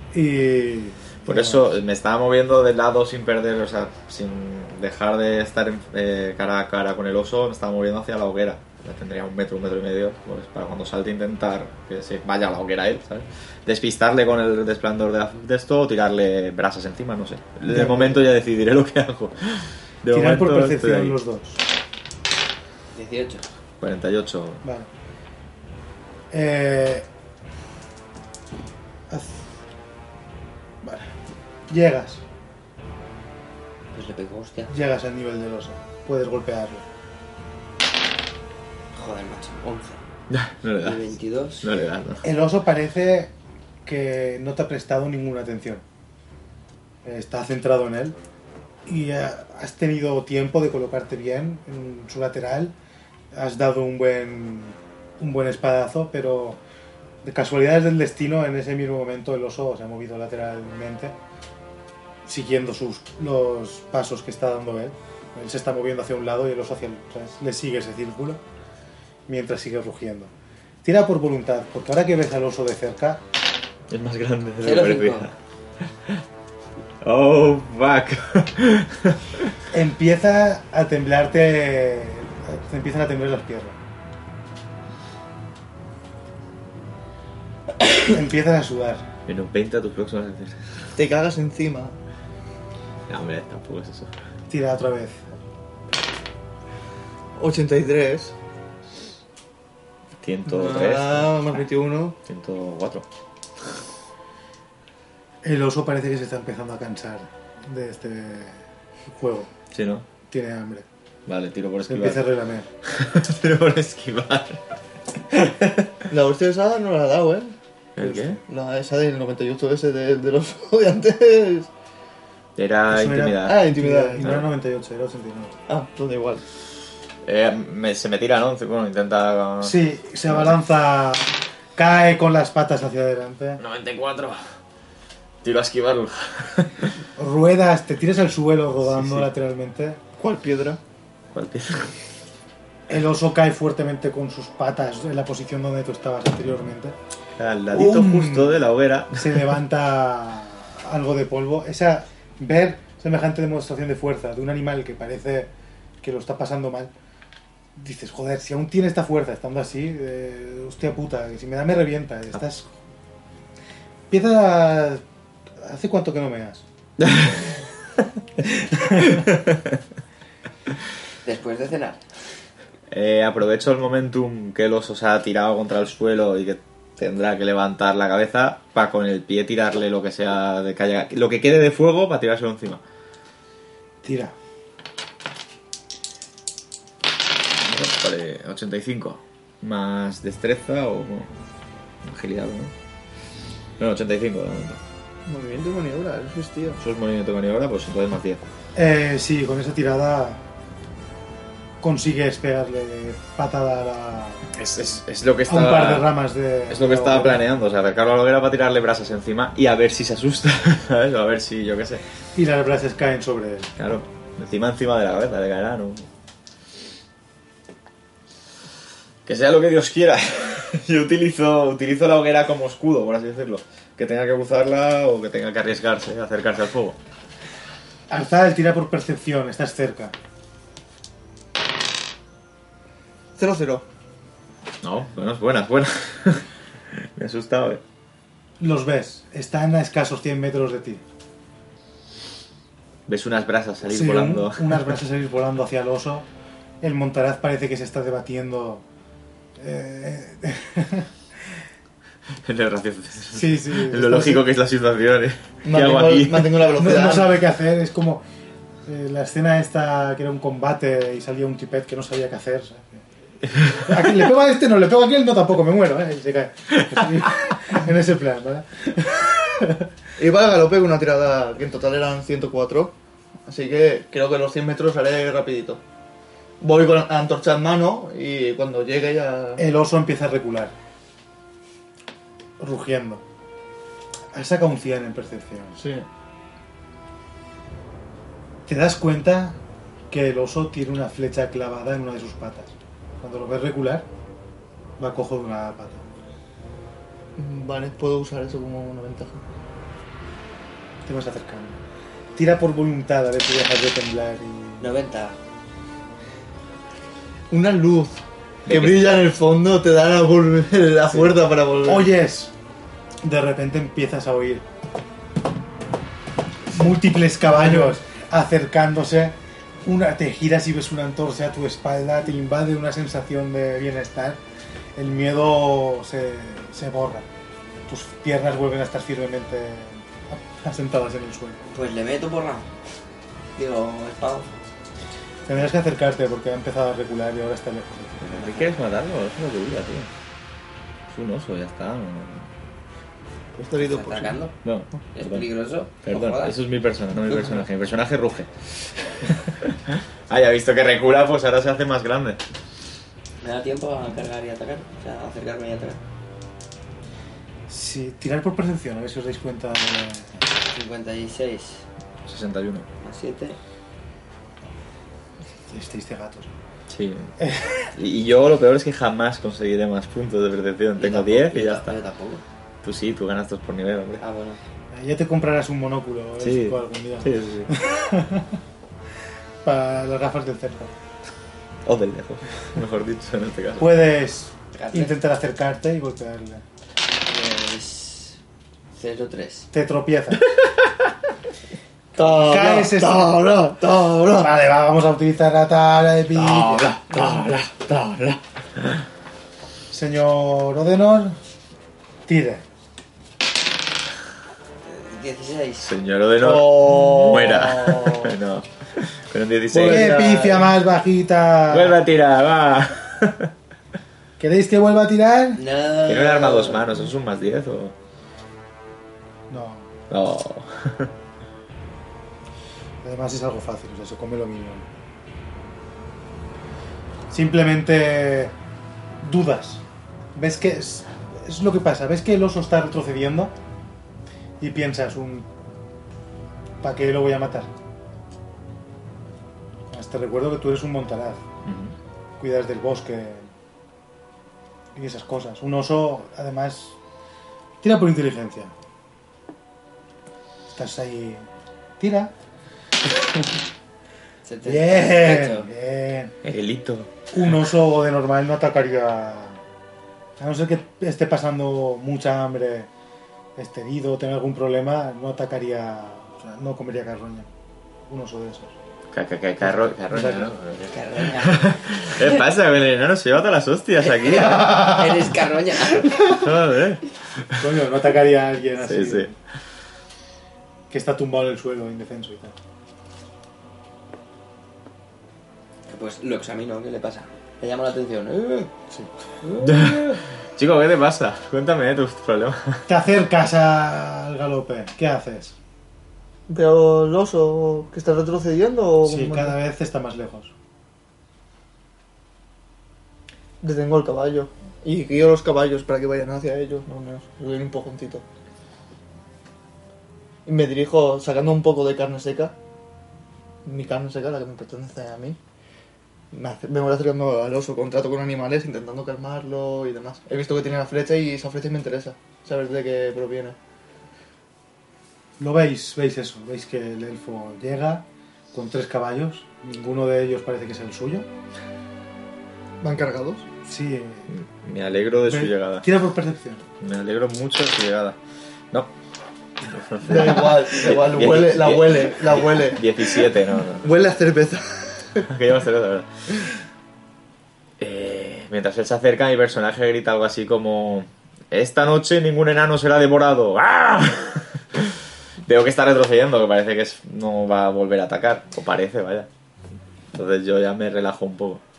y... Por y eso me estaba moviendo de lado sin perder, o sea, sin dejar de estar en- eh, cara a cara con el oso, me estaba moviendo hacia la hoguera. La tendría un metro, un metro y medio, pues para cuando salte intentar que se vaya a la hoguera él, ¿sabes? Despistarle con el resplandor de, la- de esto o tirarle brasas encima, no sé. De Ya. momento ya decidiré lo que hago. De Tirar por momento estoy percepción ahí. los dos. 18. 48. Vale. Eh... haz- Vale. Llegas, Pues le pegó, hostia. llegas al nivel del oso. Puedes golpearlo. Joder, macho. 11. No le Y das. 22. No le das, ¿no? El oso parece que no te ha prestado ninguna atención. Eh, Está centrado en él. Y eh, has tenido tiempo de colocarte bien en su lateral. Has dado un buen, un buen espadazo, pero de casualidades del destino, en ese mismo momento el oso se ha movido lateralmente, siguiendo sus, los pasos que está dando él. Él se está moviendo hacia un lado y el oso hacia el otro. ¿sabes? Le sigue ese círculo mientras sigue rugiendo. Tira por voluntad, porque ahora que ves al oso de cerca, Es más grande de lo que 05. parecía. Oh, fuck. empieza a temblarte. Te empiezan a temblar las piernas. Empiezas a sudar. Menos 20 a tus próximas acciones. Te cagas encima. No, hombre, tampoco es eso. Tira otra vez. 83. 103. Ah, más 21. 104. El oso parece que se está empezando a cansar de este juego. Sí, ¿no? Tiene hambre. Vale, tiro por Se empieza a esquivar. relamer. tiro por esquivar. La hostia esa no la ha dado, ¿eh? ¿El qué? La esa del 98 ese de, de los de antes. Eso Era era- intimidad. Ah, Tira- intimidad. Y no era 98, era 89. Ah, todo da igual. Eh, me- se me tira, ¿no? Bueno, intenta. Ah. Sí, se abalanza. Cae con las patas hacia adelante. 94. Tiro a esquivarlo. Ruedas, te tiras al suelo rodando lateralmente. ¿Cuál piedra? ¿Cuál tiro? El oso cae fuertemente con sus patas en la posición donde tú estabas anteriormente. Al ladito Um. justo de la hoguera. Se levanta algo de polvo. Esa ver semejante demostración de fuerza de un animal que parece que lo está pasando mal. Dices, joder, si aún tiene esta fuerza estando así, eh, hostia puta, que si me da me revienta. Estás. Empieza. a- ¿Hace cuánto que no meas? Después de cenar. Eh, aprovecho el momentum que el oso se ha tirado contra el suelo y que tendrá que levantar la cabeza para con el pie tirarle lo que sea de que haya- lo que quede de fuego para tirárselo encima. Tira. Vale, 85. Más destreza o bueno, agilidad, ¿no? No, 85 de momento. Movimiento y maniobra, eso es tío. Eso es movimiento de maniobra, pues entonces más 10. Eh, sí, con esa tirada consigues pegarle patada a la- Es, es- es lo que a un par de estaba, ramas de. es de lo que la estaba hoguera. planeando, o sea, acercarlo a la hoguera para tirarle brasas encima y a ver si se asusta, ¿sabes? O a ver si, yo qué sé. Y las brasas caen sobre él. Claro, encima encima de la cabeza le caerá, ¿no? Que sea lo que Dios quiera. yo utilizo, utilizo la hoguera como escudo, por así decirlo. Que tenga que cruzarla o que tenga que arriesgarse, acercarse al fuego. Alzada el tira por percepción, estás cerca. 0-0. No, bueno, es buena, es buena. Me he asustado, eh. Los ves, están a escasos 100 metros de ti. Ves unas brasas salir Sí, volando. un- unas brasas salir volando hacia el oso. El montaraz parece que se está debatiendo. eh, En el ratio- sí, sí. Lo lógico que es la situación, eh. ¿Qué hago Mantengo, aquí? mantengo la No, velocidad. no sabe qué hacer, es como eh, la escena esta que era un combate y salía un tipet que no sabía qué hacer. ¿sabes? Aquí, le pego a este, no, le pego a aquel, no tampoco, me muero, ¿eh? Y se cae. en ese plan, ¿vale? Iba a galope con una tirada que en total eran 104. Así que creo que los 100 metros haré rapidito. Voy con la antorcha en mano y cuando llegue ya... El oso empieza a recular, rugiendo. Ha sacado un 100 en percepción. Sí. Te das cuenta que el oso tiene una flecha clavada en una de sus patas. Cuando lo ves recular, la cojo de una pata. Mm, Vale, puedo usar eso como una ventaja. Te vas acercando. Tira por voluntad a ver si dejas de temblar y... 90. Una luz ¿De que qué? brilla en el fondo te da la, vol- la fuerza para volver. Oyes. De repente empiezas a oír múltiples caballos acercándose. Una, te giras y ves una antorcha a tu espalda, te invade una sensación de bienestar. El miedo se, se borra. Tus piernas vuelven a estar firmemente asentadas en el suelo. Pues le meto porra. Digo, espada. Tendrás que acercarte porque ha empezado a recular y ahora está lejos. de ti. ¿Por qué quieres matarlo? Es una locura, tío. Es un oso, ya está. No, Está herido por- atacando? no, ¿Es perdón. peligroso? Perdón, No jodas. eso es mi persona, no mi personaje. Mi personaje ruge. ah, ya visto que recula, pues ahora se hace más grande. Me da tiempo a cargar y atacar. O sea, a acercarme y atacar. Sí, tirar por percepción, a ver si os dais cuenta. de- 56 61. más 7. Estáis de este, gatos. Sí. y yo lo peor es que jamás conseguiré más puntos de percepción. Tengo 10 y ya Yo está. tampoco. Tú sí, tú ganas dos por nivel, hombre. Ah, bueno. Eh, Ya te comprarás un monóculo Sí. sí. algún día Sí, sí, sí. para las gafas del cerco. O del lejos, mejor dicho en este caso. Puedes Acercarte. intentar acercarte y golpearle. Pues. 03. Te tropiezas. Tabla, Caes ese- tabla, tabla, vale, va, vamos a utilizar la tabla de pique. tabla, tabla, tabla. Señor Odenor, tire. 16. Señor Odenor, Oh. muera. no. Con un 16. ¡Qué Vuelve. pifia más bajita! Vuelve a tirar, va. ¿Queréis que vuelva a tirar? No. Tiene un arma a dos manos, ¿eso ¿es un más 10 o...? No. No. Además es algo fácil, o sea, se come lo mínimo. Simplemente dudas. Ves que es, es lo que pasa, ves que el oso está retrocediendo y piensas un ¿para qué lo voy a matar? Más Te recuerdo que tú eres un montaraz, cuidas del bosque y esas cosas. Un oso, además, tira por inteligencia. Estás ahí, tira, Bien, 78. bien. El hito. Un oso de normal no atacaría. A no ser que esté pasando mucha hambre, esté herido, tenga algún problema, no atacaría. O sea, no comería carroña. Un oso de esos. Ca- ca- ca- carro- carroña, ¿no? Carroña. ¿Qué pasa, güey? No nos lleva todas las hostias aquí. Eres carroña. Joder. Coño, no atacaría a alguien así. Sí, sí. Que está tumbado en el suelo, indefenso y tal. Pues lo examino, ¿qué le pasa? Le llama la atención. Eh, Sí. Chico, ¿qué te pasa? Cuéntame de tus problemas. Te acercas al galope. ¿Qué haces? Pero el oso que está retrocediendo o Sí, cómo? cada vez está más lejos. detengo el caballo y guío los caballos para que vayan hacia ellos, no menos. Le doy un pojoncito. Y me dirijo sacando un poco de carne seca, mi carne seca, la que me pertenece a mí, me, ac- me voy acercando al oso, contrato con animales, intentando calmarlo y demás. He visto que tiene la flecha y esa flecha me interesa, saber de qué proviene. Lo veis, veis eso, veis que el elfo llega con tres caballos, ninguno de ellos parece que es el suyo. ¿Van cargados? Sí, eh, Me alegro de su ve- llegada. Tira por percepción. Me alegro mucho de su llegada. No. Da igual, da igual, Bien, huele, la bien. huele, la huele. 17, no, no. Huele a cerveza. Que lleva cerveza, ¿verdad? Eh, mientras él se acerca, mi personaje grita algo así como: Esta noche ningún enano será devorado. ¡Ah! Veo que está retrocediendo, que parece que es- no va a volver a atacar. O parece, vaya. Entonces yo ya me relajo un poco.